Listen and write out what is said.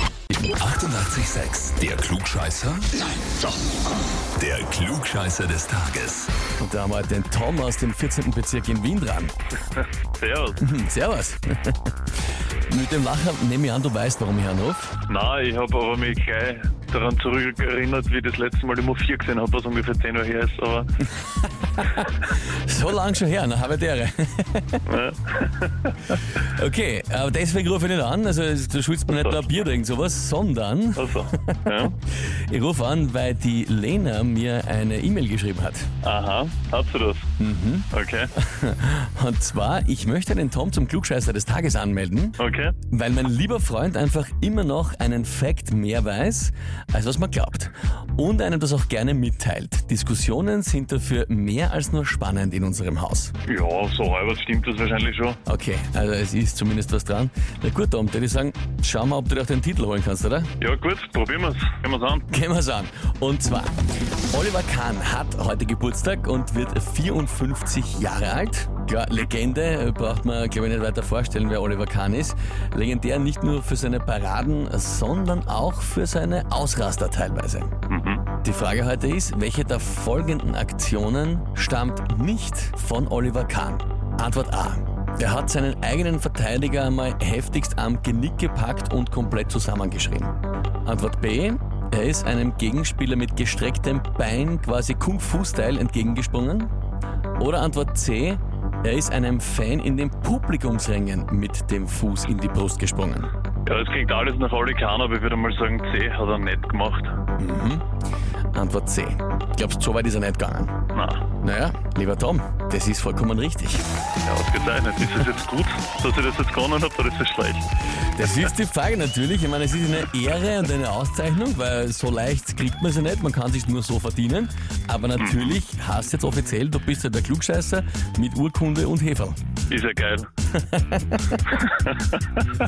88,6. Der Klugscheißer? Nein, doch. Der Klugscheißer des Tages. Und da haben wir heute den Tom aus dem 14. Bezirk in Wien dran. Servus. Hm, Servus. Mit dem Lacher nehme ich an, du weißt, warum ich anrufe. Nein, ich habe aber mich gleich daran zurückerinnert, wie ich das letzte Mal im U4 gesehen habe, was ungefähr 10 Uhr her ist, aber So lang schon her, na Habitäre. ne, Okay, aber deswegen rufe ich nicht an. Also es- du schulst mir nicht da Bier oder irgend sowas, sondern also, ja. ich rufe an, weil die Lena mir eine E-Mail geschrieben hat. Aha, hat sie das? Mhm. Okay, Und zwar, ich möchte den Tom zum Klugscheißer des Tages anmelden, okay. weil mein lieber Freund einfach immer noch einen Fact mehr weiß, als was man glaubt. Und einem das auch gerne mitteilt. Diskussionen sind dafür mehr als nur spannend in unserem Haus. Ja, so halbert stimmt das wahrscheinlich schon. Okay, also es ist zumindest was dran. Na gut, Tom, würde ich sagen, schau mal, ob du dir auch den Titel holen kannst, oder? Ja gut, probieren wir's. Gehen wir's an. Gehen wir's an. Und zwar, Oliver Kahn hat heute Geburtstag und wird 54 Jahre alt. Klar, Legende äh, braucht man, glaube ich, nicht weiter vorstellen, wer Oliver Kahn ist. Legendär nicht nur für seine Paraden, sondern auch für seine Ausraster teilweise. Die Frage heute ist, welche der folgenden Aktionen stammt nicht von Oliver Kahn? Antwort A. Er hat seinen eigenen Verteidiger einmal heftigst am Genick gepackt und komplett zusammengeschrien. Antwort B. Er ist einem Gegenspieler mit gestrecktem Bein quasi Kung-Fu-Style entgegengesprungen. Oder Antwort C. Er ist einem Fan in den Publikumsrängen mit dem Fuß in die Brust gesprungen. Ja, es klingt alles nach alle Kahn, aber ich würde mal sagen, C hat er nicht gemacht. Antwort C. Glaubst, so weit ist er nicht gegangen? Na, Naja, lieber Tom, das ist vollkommen richtig. ja, ausgezeichnet. Ist es jetzt gut, dass ich das jetzt gewonnen habe, oder ist es schlecht? Das ist die Frage natürlich. Ich meine, es ist eine Ehre und eine Auszeichnung, weil so leicht kriegt man sie nicht. Man kann sich nur so verdienen. Aber natürlich hast jetzt offiziell, du bist ja der Klugscheißer mit Urkunde und Heferl. Ist ja geil.